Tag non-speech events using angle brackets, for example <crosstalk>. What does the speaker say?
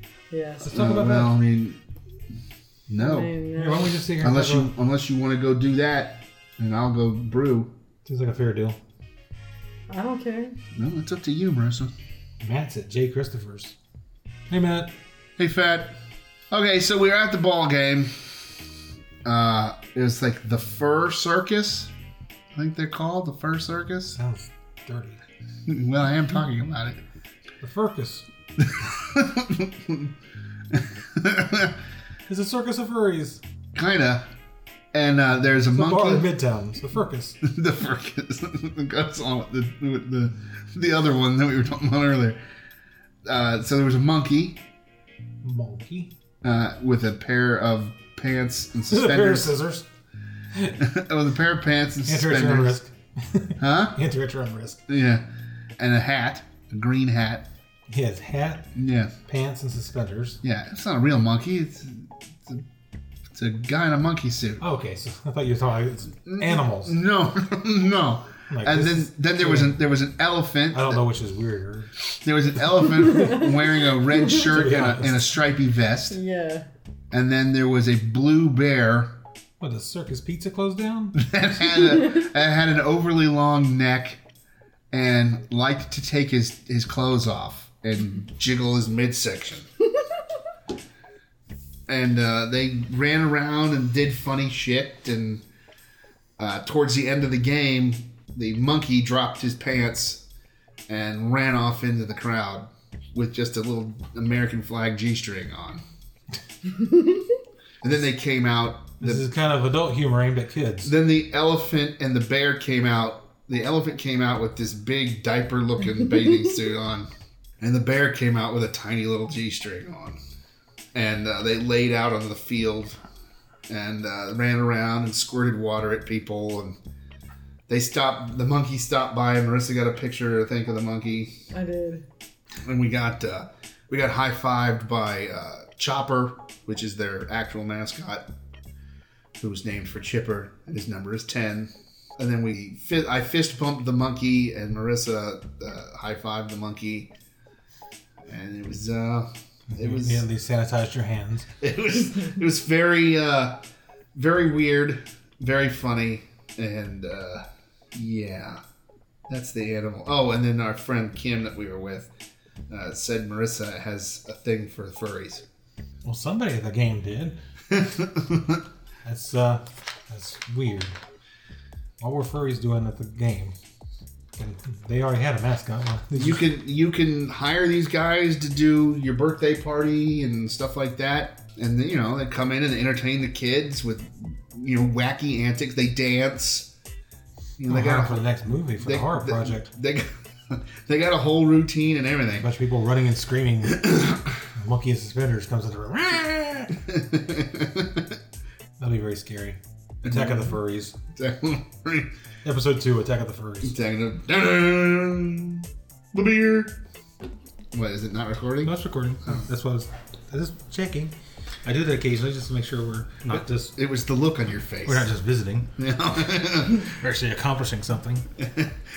Yes. Let's talk about Oh, well, I that. mean, no. And, uh, Here, why don't we just sit here? and Unless talk you unless you want to go do that, and I'll go brew. about- Seems like a fair deal. I don't care. No, it's up to you, Marissa. Matt's at Jay Christopher's. Hey, Matt. Hey, fat. Okay, so we were at the ball game. Uh, it was like the Fur Circus. I think they're called the Fur Circus. Sounds dirty. well, I am talking about it. The circus. It's a circus of furries. <laughs> Kinda. And uh, there's a The monkey. bar in Midtown. It's the circus. <laughs> the <laughs> Fergus goes on with the, with the the other one that we were talking about earlier. Uh, so there was a monkey Monkey. uh, with a pair of pants and This is a pair of suspenders. scissors. <laughs> with a pair of pants and Enter at your own suspenders, risk. <laughs> huh? Enter at your own risk. Yeah, and a hat, a green hat. He has hat, Yeah, pants, and suspenders. yeah. It's not a real monkey. It's it's a, it's a guy in a monkey suit. Oh, okay, so <laughs> I thought you were talking it's animals. No, <laughs> no. Like, and this then is- then there was an there was an elephant. I don't know which is weirder. There was an elephant wearing a red shirt To be and a, honest. and a stripy vest. Yeah. and then there was a blue bear What, does circus pizza close <laughs> down? that had a, that had an overly long neck and liked to take his his clothes off and jiggle his <laughs> midsection. and uh, they ran around and did funny shit. And uh, towards the end of the game, the monkey dropped his pants and ran off into the crowd with just a little American flag G string <laughs> on. and then they came out. the- This is kind of adult humor aimed at kids. then the elephant and the bear came out. The elephant came out with this big diaper looking bathing suit on, and the bear came out with a tiny little G string on. And uh, they laid out on the field and uh, ran around and squirted water at people. And they stopped, the monkey stopped by, and Marissa got a picture, I think, of the monkey. I did. And we got, uh, we got high fived by uh, Chopper, which is their actual mascot who was named for Chipper, and his number is ten. And then we, fi- I fist bumped the monkey, and Marissa uh, high fived the monkey, and it was, uh, it was, You at least sanitized your hands. <laughs> it was, it was very, uh, very weird, very funny, and uh, yeah, that's the animal. Oh, and then our friend Kim that we were with uh, said Marissa has a thing for furries. <laughs> Well, somebody at the game did. That's uh, that's weird. What were furries doing at the game? And they already had a mascot. Well, you can you can hire these guys to do your birthday party and stuff like that and you know they come in and entertain the kids with you know wacky antics they dance you know, they they got for got Uh-huh. the next movie for they, the horror they- project. they, they got a whole routine and everything. A bunch of people running and screaming. <coughs> Monkey in suspenders comes into the room. <laughs> That'll be very scary. Attack of the Furries. Episode 2, Attack of the Furries. Dun, dun, dun. The beer. What is it? Not recording? That's recording. That's what I was, I was checking. I do that occasionally just to make sure we're not just It was the look on your face. we're not just visiting. No. We're actually accomplishing something.